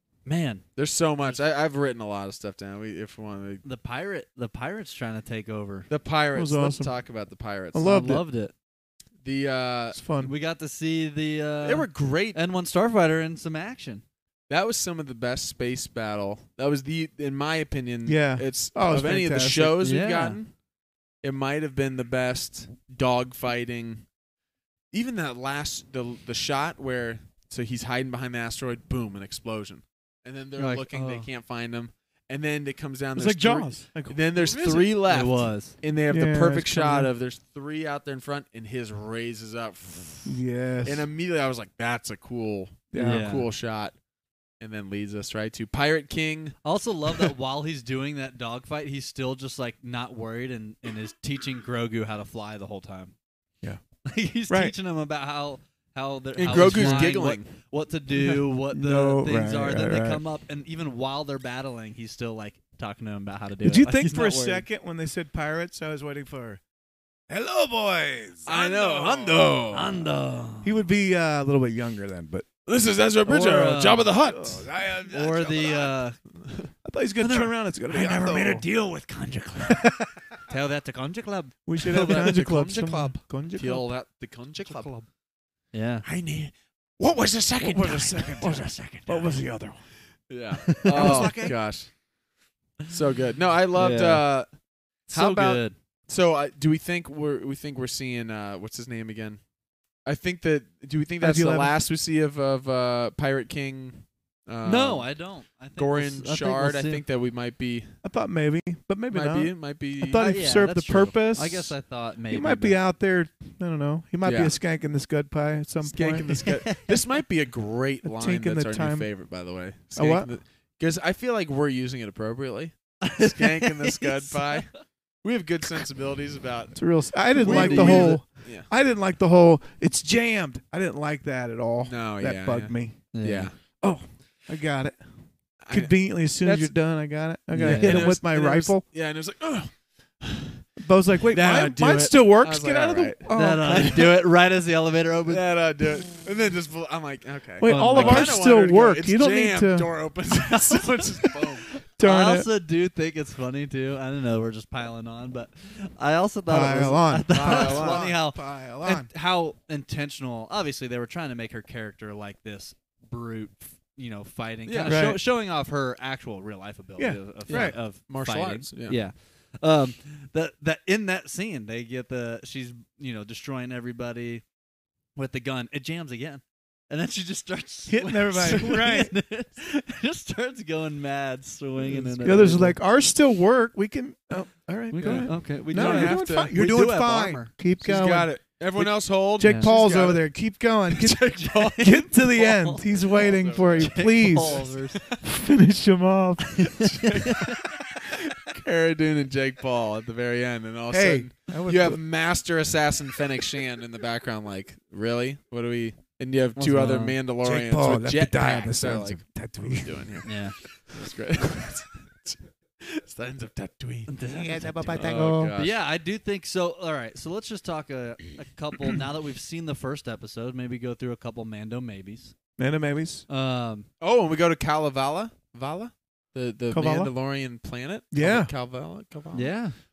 man, There's so much. I, I've written a lot of stuff down. We, if we want to, the pirate, the pirates trying to take over. the pirates. was Let's awesome. talk about the pirates. I Loved I it. loved it. the uh, It's fun. We got to see the uh, they were great. N1 Starfighter in some action. That was some of the best space battle. That was the, in my opinion, Yeah. It's Oh, it of was any of the fantastic. shows Yeah. we've gotten, it might have been the best dogfighting. Even that last the the shot where so he's hiding behind the asteroid, boom, an explosion, and then they're You're like, looking, they oh. can't find him, and then it comes down. It's there's like three- Jaws. Like, Then there's Where is it? three It left, was. and they have Yeah, the it's perfect coming shot up. of there's three out there in front, and his raises up, yes. and immediately I was like, that's a cool yeah. Yeah. cool shot. And then leads us right to Pirate King. I also love that while he's doing that dogfight, he's still just like not worried and, and is teaching Grogu how to fly the whole time. Yeah. he's Right. teaching him about how how they're And how he's Grogu's flying, giggling. what, what to do, what the No, right, things are that right, they right. come up, and even while they're battling, he's still like talking to him about how to do it. Did you Like, think he's for a not worried. second when they said pirates, I was waiting for Hello, boys. I know, Hondo. he would be uh, a little bit younger then, but This is Ezra Bridger, Or, uh, Jabba the Hutt. Oh, I am not Or Jabba the uh, I thought he's gonna turn around. It's gonna be. I never Hondo. made a deal with Conjure Club. tell that to Conja Club. We should Tell that have to Conja Club. Conja some- Club. Conja Club. Feel that the Conja Club. Yeah, I need. What was the second? What was the time? second What was time? the second? What time? was the other one? Yeah. was Oh lucky. gosh, so good. No, I loved. Yeah. uh so How about- good. So uh, do we think we're we think we're seeing uh what's his name again? I think that do we think that's the IG-11? last we see of of uh, Pirate King? Uh, no, I don't. I think we'll Gorin s- I think we'll Shard. I see. think that we might be I thought maybe, but maybe might not. be might be. I thought Uh, he yeah, served the that's true. purpose. I guess I thought maybe he might but- be out there. I don't know. He might be Yeah. a skank in the scud pie at some Skank in point. the scud. This might be a great The line tink in that's the our time. new favorite, by the way. A what? Because I feel like we're using it appropriately. Skank in the scud pie. We have good sensibilities about. It's a real. s- I didn't We- like we- the whole. Yeah. I didn't like the whole. It's jammed. I didn't like that at all. No, that yeah, bugged me. yeah. Yeah. I got it. I- Conveniently, as soon as That's- you're done, I got it. I got Yeah. to hit and him it was- with my and it was- rifle. yeah, and it was like, oh, But I was like, wait, That'll mine, do mine it. still I works. was Get like, out of the. alright. Oh, That ought to do it right as the elevator opens. that I do it, and then just bl- I'm like, okay. Wait, Oh all my of I ours kinda still wanted to go, work. "It's You don't need jammed," to. Door opens. so it's just boom. I Darn it. also do think it's funny too. I don't know. We're just piling on, but I also thought it was, Pile on. I thought it was Pile funny how Pile and on. how intentional. Obviously, they were trying to make her character like this brute, you know, fighting, Yeah. kinda show, Right. showing off her actual real life ability Yeah, of, of, right. of Martial fighting. arts, yeah. Um, that that in that scene they get the she's you know destroying everybody with the gun. It jams again. And then she just starts Hitting swing- everybody. swinging Right. it. just starts going mad, swinging. and The others are everything. like, ours still work. We can. Oh, all right. We go got- ahead. okay. We No, don't you're have doing to- fine. we You're do doing have fine. armor. Keep She's going. got it. Everyone else hold. Jake Yeah. Paul's She's got over it. there. Keep going. Get, Jake Paul. get to the end. Paul. He's waiting for you. Jake Please Paul's versus- finish him off. Cara Dune and Jake Paul at the very end, and all of a Hey, sudden I would- you have master assassin Fennec Shan in the background. Like, really? What do we? And you have What's two going other on? Mandalorians Jake Paul with left to die on the jetpacks. They're sands like, of what are we Tatooine. doing here? Yeah. It's great. Sands of Tatooine. Tango. Oh, gosh. But yeah, I do think so. All right, so let's just talk a, a couple. now that we've seen the first episode, maybe go through a couple Mando maybes. Nana Mavis. Um, Oh, and we go to Kalevala, Vala, the the Kavala? Mandalorian planet. Yeah. Kalevala, Kavala. yeah,